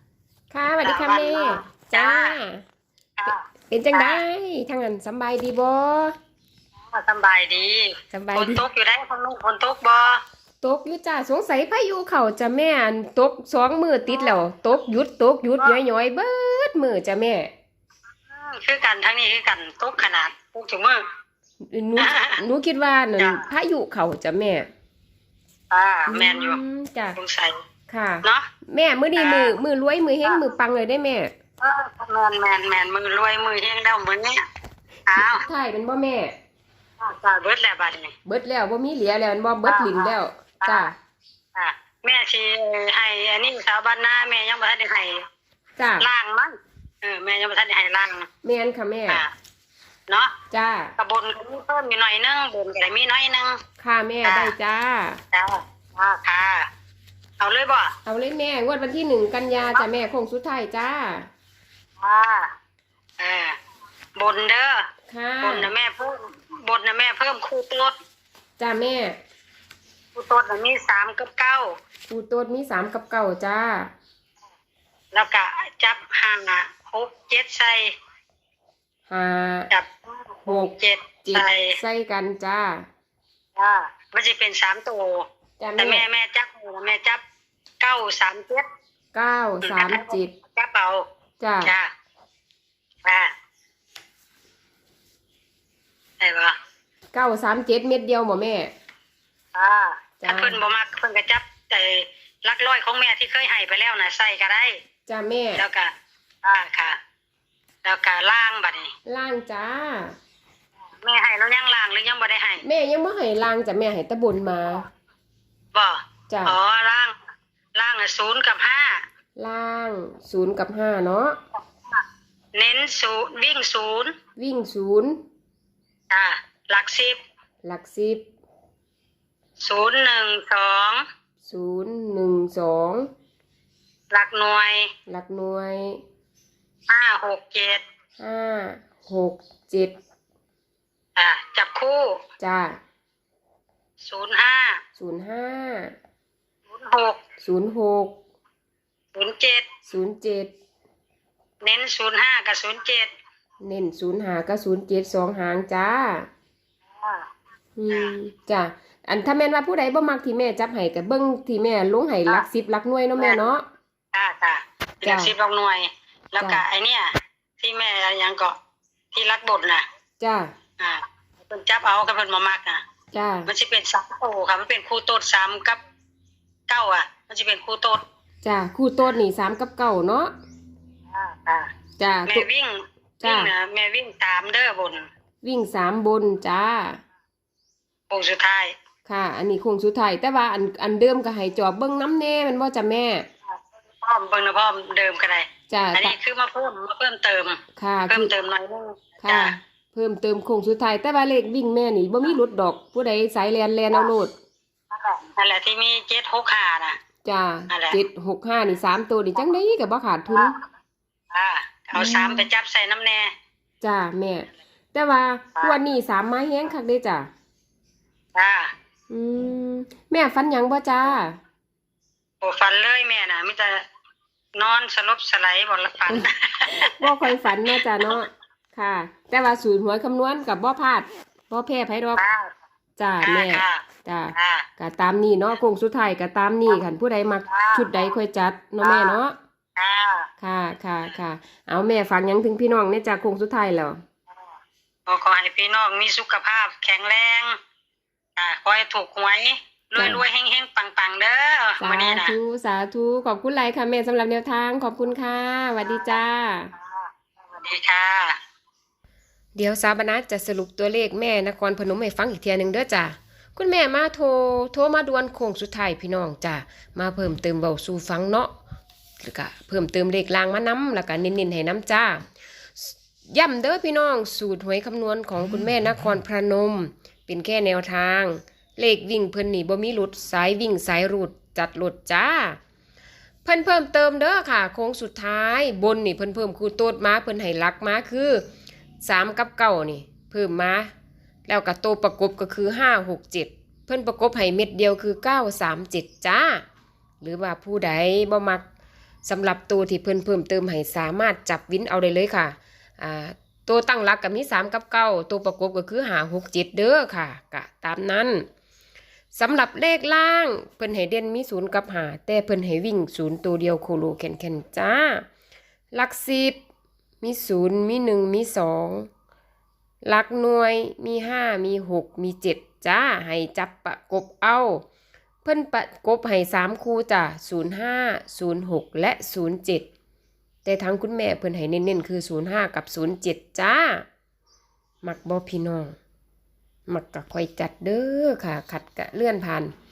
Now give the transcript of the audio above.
ค่ะสวัสดีค่ะจ้าแม่บ้านนอกจ้าค่ะเป็นจังได้ทางนั้นสำบายดีบ่สำบายดีสำบายฝนดีตกอยู่ได้ฝนลุกฝนตกบ่ตกอยู่จ้าสงสัยพายุเข้าจะแม่อันตกสองมือติดแล้วตกหยุดตกหยุดย้อยๆเบิดมือจ้ะแม่อืมคือกันทั้งนี้คือกันตกขนาดตกถึงมือหนูหนูคิดว่านั่นจ้ะพายุเข้าจ้ะแม่อ่าแม่นอยู่มจ้ะสงสัย ค่ะเนาะแม่มื้อนี้อ่ามืมือมือรวยมือเฮงมือปังเลยได้แม่เออแม่นแม่นแม่นมือรวยมือเฮงแล้วมือเนี้ยอ้าวใช่เป็นบ่แม่จ้าเบิดแล้วบัดนี้เบิดแล้วบ่มีเหลือแล้วบ่เบิดลิ้นแล้วจ้าอ่าแม่สิให้อันนี้สาวบ้านหน้าแม่ยังบ่ทันได้ให้จ้าล่างมั้งเออแม่ยังบ่ทันได้ให้ล่างแม่นค่ะแม่อ่าเนาะจ้ากระบนก็มีเพิ่มอยู่หน่อยนึงบนก็ได้มีน้อยนึงค่ะแม่จ้ะได้จ้าจ้าค่ะค่ะ เอาเลยบ่เอาเลยแม่งวดวันที่หนึ่งกันยาจ้ะแม่โค้งสุดท้ายจ้าค่ะเออบนเด้อค่ะบนนะแม่เพิ่มบนนะแม่เพิ่มคู่ต้นจ้าแม่คู่ต้นน่ะมีสามกับเก้าปูโตดมีสามกับเก่าจ้า แล้วก็จับห่างอะหกเจ็ดใส่ห้าจับหกเจ็ดจิตใส่ใส่กันจ้าอ่ามันจะเป็นสามตัว จ้าแต่แม่แม่แม่จับแม่จับเก้าสามเจ็ดเก้าสามจิตจับเอาจ้าจ้าอ่าได้ปะเก้าสามเจ็ดเม็ดเดียวหมอแม่ อ่าจ้ะ ถ้าเพิ่นบ่มักเพิ่นก็จับแต่ลักร้อยของแม่ที่เคยให้ไปแล้วน่ะใส่ก็ได้ จ้าแม่ แล้วก็อ่าค่ะ แล้วก็ล่างบัดนี้ ล่างจ้า แม่ให้แล้วยังล่างหรือยังบ่ได้ให้แม่ยังไม่ให้ล่างจ้ะแม่ให้ตะบนมา บ่จ้าอ๋อล่าง ล่างน่ะศูนย์กับห้าล่างศูนย์กับห้าเนาะเน้นศูนย์วิ่งศูนย์วิ่งศูนย์อ่าหลักสิบหลักสิบศูนย์หนึ่งสองศูนย์หนึ่งสองหลักหน่วยหลักหน่วยห้าหกเจ็ดห้าหกเจ็ดอ่าจับคู่จ้า ศูนย์ห้าศูนย์ห้าศูนย์หกศูนย์หกศูนย์เจ็ดศูนย์เจ็ดเน้นศูนย์ห้ากับศูนย์เจ็ดเน้นศูนย์หาก็ศูนย์เจ็ดสองหางจ้าอ่าอืมจ้าอันถ้าแม่นว่าผู้ใดบ่มักที่แม่จับให้กับเบิ้งที่แม่ลงให้หลักสิบหลักหน่วยเนาะแม่เนาะค่ะค่ะเรียกจ้ะสิบลงหน่วย แล้วก็จ้ะไอเนี่ยที่แม่ยังเกาะที่รักบทน่ะ จ้าอ่าเพิ่นจับเอากับเพิ่นมามักน่ะ จ้ามันสิเป็นสามโตค่ะ มันเป็นคู่โตดสามกับเก้าอะ มันสิเป็นคู่โตดจ้าคู่โต๊ดนี่สามกับเก้าเนาะอ่าค่ะจ้าแม่ตัววิ่งจ้ะวิ่งนะแม่วิ่งตามเด้อบน วิ่งสามบนจ้าโค้งสุดท้ายค่ะ อันนี้โคงสุดท้ายแต่ว่าอันอันเดิมก็ให้จอบเบิ้งน้ำแน่แมันบ่จ้ะแม่พร้อมเบิ่งนะพร้อมเดิมก็ได้จ้าอันนี้คือมาเพิ่มมาเพิ่มเติมค่ะเพิ่คืมอเติมหน่อยนึงค่ะจ้ะ เพิ่มเติมโคงสุดท้ายแต่ว่าเลขวิ่งแม่นี่บ่มีหลุดดอก ผู้ใดสายแลนแลนเอาโลดนั่นแหละที่มีเจ็ดหกห้าน่ะ จ้านั่นแหละเจ็ดหกห้านี่สามตัวนี่จังได้ก็บ่ขาดทุนอ่าเอาสามไปจับใส่น้ำแน่ จ้าแม่ แต่ว่าวันนี้สามไม้แห้งคักเด้จ้าจ้าอืมแม่ฟันหยังบ่จ้าโอ้ฝันเลยแม่น่ะมิแต่นอนสลบสไลด์บ่ละฝันบ่ค่อยฝันเนาะจ้าเนาะ ค่ะ แต่ว่าสูตรหวยคำนวณกับบ่พลาดบ่แพ้ไผดอกค่ะจ้าค่ะแม่ค่ะจ้าค่ะ ก็ตามนี้เนาะโคงสุดท้ายก็ตามนี้คันผู้ใดมักชุดใดค่อยจัดเนาะแม่เนาะค่ะค่ะค่ะค่ะ เอาแม่ฟังหยังถึงพี่น้องเนี่ยจากโคงสุดท้ายแล้วขอขอให้พี่น้องมีสุขภาพแข็งแรงค่ะขอให้ถูกหวยรวยรวยๆเฮงเฮงๆปังปังๆเด้อสาวันนี้นะ ธุสาธุขอบคุณหลายค่ะแม่สำหรับแนวทางขอบคุณค่ะสวัสดีจ้า สวัสดีค่ะ เดี๋ยวสาบนาจะสรุปตัวเลขแม่นครพนมให้ฟังอีกเทียหนึ่งเด้อจ้ะคุณแม่มาโทรโทรมาดวนโค้งสุดท้ายพี่น้องจ้ะมาเพิ่มเติมเบาสู่ฟังเนาะแล้วก็เพิ่มเติมเลขลางมาน้ำแล้วก็เน้นๆให้น้ำจ้าย้ำเด้อพี่น้องสูตรหวยคำนวณของคุณแม่นครพนม เป็นแค่แนวทาง เลขวิ่งเพิ่นหนีบ่มีหลุดสายวิ่งสายรูดจัดหลุดจ้า เพิ่นเพิ่มเติมเด้อค่ะโค้งสุดท้ายบนนี่เพิ่นเพิ่มคูโตดมาเพิ่นให้ลักมาคือ สามกับเก้านี่ เพิ่มมา แล้วกับตัวประกบก็คือห้าหกเจ็ดเพิ่นประกบให้เม็ดเดียวคือเก้าสามเจ็ดจ้า หรือว่าผู้ใดบ่มักสำหรับตัวที่เพิ่นเพิ่มเติมให้สามารถจับวินเอาได้เลยค่ะอ่าตัวตั้งหลักก็มี3กับ9ตัวประกบก็คือ5 6 7เจ็ดเด้อค่ะก็ตามนั้นสำหรับเลขล่าง เพิ่นให้เด่นมี0กับ5แต่เพิ่นให้วิ่ง0ตัวเดียวโคโลแคนๆจ้าหลัก10 มี0มี1มี2หลักหน่วยมี5มี6มี7จ้า ให้จับประกบเอา เพิ่นประกบให้สามคู่จ้ะ05 06และ07แต่ทางคุณแม่เพิ่นให้เน้นๆคือ05กับ07จ้า มักบ่พี่น้องมักกะคอยจัดเด้อค่ะ ขัดกะเลื่อนผ่าน